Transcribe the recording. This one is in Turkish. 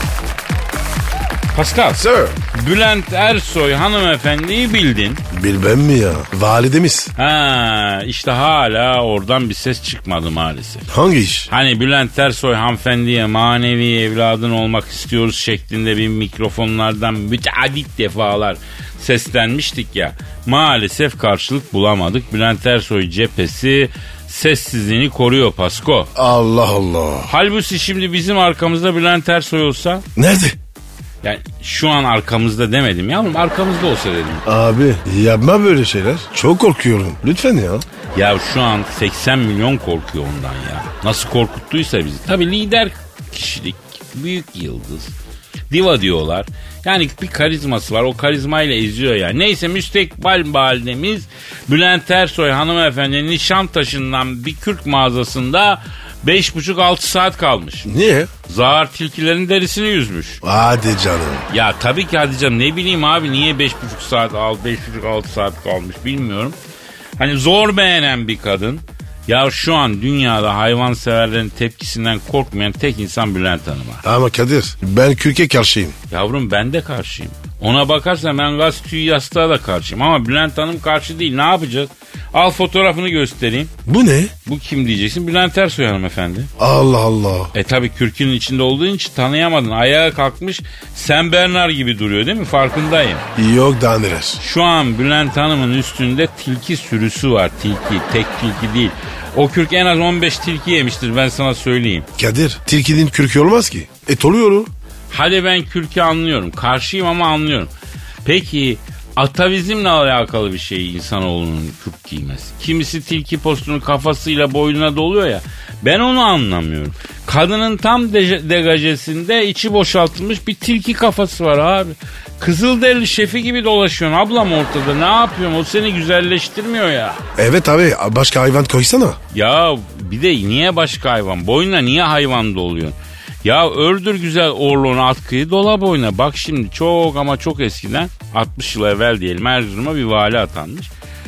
Pascal. Sir. Bülent Ersoy hanımefendiyi bildin. Bilmem mi ya? Validemiz. Ha işte hala oradan bir ses çıkmadı maalesef. Hangi iş? Hani Bülent Ersoy hanımefendiye manevi evladın olmak istiyoruz şeklinde bir mikrofonlardan müteadit defalar seslenmiştik ya. Maalesef karşılık bulamadık. Bülent Ersoy cephesi sessizliğini koruyor Pasko. Allah Allah. Halbuki şimdi bizim arkamızda Bülent Ersoy olsa Nerede? yani şu an arkamızda demedim yavrum arkamızda olsa dedim. Abi yapma böyle şeyler. Çok korkuyorum. Lütfen ya. Ya şu an 80 milyon korkuyor ondan ya. Nasıl korkuttuysa bizi. Tabii lider kişilik, büyük yıldız. Diva diyorlar. Yani bir karizması var. O karizmayla eziyor ya. Neyse müstekbal validemiz Bülent Ersoy hanımefendinin Nişantaşı'ndan bir Kürt mağazasında 5,5-6 saat kalmış. Niye? Zahar tilkilerin derisini yüzmüş. Hadi canım. Ya tabii ki Hatice'm ne bileyim abi niye beş buçuk saat al beş buçuk altı saat kalmış bilmiyorum. Hani zor beğenen bir kadın. Ya şu an dünyada hayvanseverlerin tepkisinden korkmayan tek insan Bülent Hanım'a. Ama Kadir ben kürke karşıyım. Yavrum ben de karşıyım. Ona bakarsan ben gaz tüyü yastığa da karşıyım. Ama Bülent Hanım karşı değil ne yapacağız? Al fotoğrafını göstereyim. Bu ne? Bu kim diyeceksin? Bülent Ersoy hanımefendi. Allah Allah. E tabi kürkünün içinde olduğun için tanıyamadın. Ayağa kalkmış Sen Bernard gibi duruyor değil mi? Farkındayım. Yok daha neler. Şu an Bülent Hanım'ın üstünde tilki sürüsü var. Tilki, tek tilki değil. O kürk en az 15 tilki yemiştir ben sana söyleyeyim. Kadir tilkinin kürkü olmaz ki. Et oluyor o. Hadi ben kürkü anlıyorum. Karşıyım ama anlıyorum. Peki atavizmle alakalı bir şey insanoğlunun kürk giymesi. Kimisi tilki postunu kafasıyla boynuna doluyor ya. Ben onu anlamıyorum. Kadının tam deje- degajesinde içi boşaltılmış bir tilki kafası var abi. Kızılderili şefi gibi dolaşıyorsun ablam ortada ne yapıyorsun o seni güzelleştirmiyor ya. Evet abi başka hayvan koysana. Ya bir de niye başka hayvan? Boyuna niye hayvan doluyorsun? Ya ördür güzel orluğunu atkıyı dola boyuna. Bak şimdi çok ama çok eskiden 60 yıl evvel diyelim Erzurum'a bir vali atanmış.